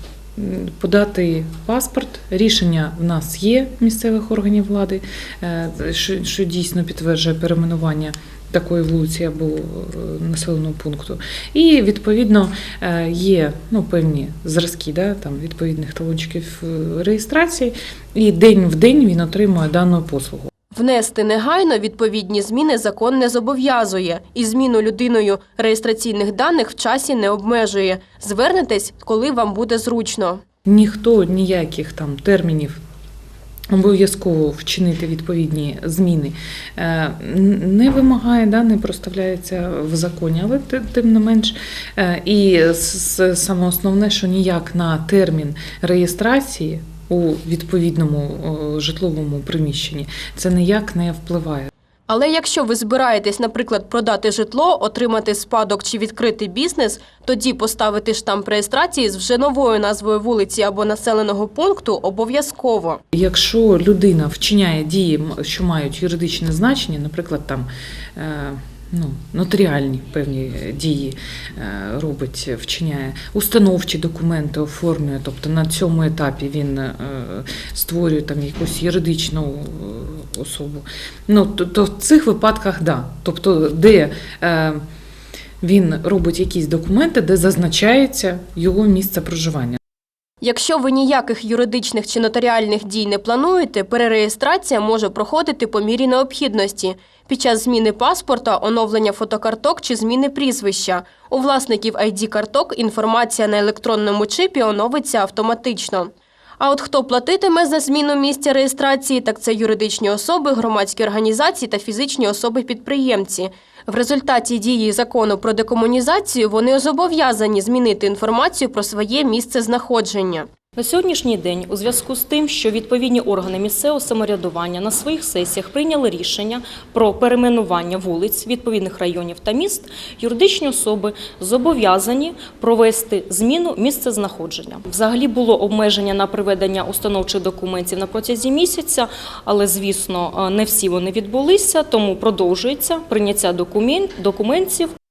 подати паспорт. Рішення в нас є місцевих органів влади, е, що дійсно підтверджує перейменування. Такої вулиці або е, населеного пункту, і відповідно е, є ну певні зразки, да там відповідних талончиків е, реєстрації, і день в день він отримує дану послугу. Внести негайно відповідні зміни закон не зобов'язує, і зміну людиною реєстраційних даних в часі не обмежує. Звернетесь, коли вам буде зручно. ніхто ніяких там термінів. Обов'язково вчинити відповідні зміни е, не вимагає, да, не проставляється в законі, але тим не менш, е, і саме основне, що ніяк на термін реєстрації у відповідному житловому приміщенні це ніяк не впливає. Але якщо ви збираєтесь, наприклад, продати житло, отримати спадок чи відкрити бізнес, тоді поставити штамп реєстрації з вже новою назвою вулиці або населеного пункту обов'язково. Якщо людина вчиняє дії, що мають юридичне значення, наприклад, там е, ну, нотаріальні певні дії е, робить, вчиняє установчі документи оформлює, тобто на цьому етапі він е, створює там якусь юридичну особу. Ну, то, то в цих випадках да. Тобто, де е, він робить якісь документи, де зазначається його місце проживання. Якщо ви ніяких юридичних чи нотаріальних дій не плануєте, перереєстрація може проходити по мірі необхідності під час зміни паспорта, оновлення фотокарток чи зміни прізвища. У власників ID-карток інформація на електронному чипі оновиться автоматично. А от хто платитиме за зміну місця реєстрації, так це юридичні особи, громадські організації та фізичні особи-підприємці. В результаті дії закону про декомунізацію вони зобов'язані змінити інформацію про своє місце знаходження. На сьогоднішній день, у зв'язку з тим, що відповідні органи місцевого самоврядування на своїх сесіях прийняли рішення про перейменування вулиць відповідних районів та міст, юридичні особи зобов'язані провести зміну місцезнаходження. Взагалі було обмеження на приведення установчих документів на протязі місяця, але звісно не всі вони відбулися, тому продовжується прийняття документ- документів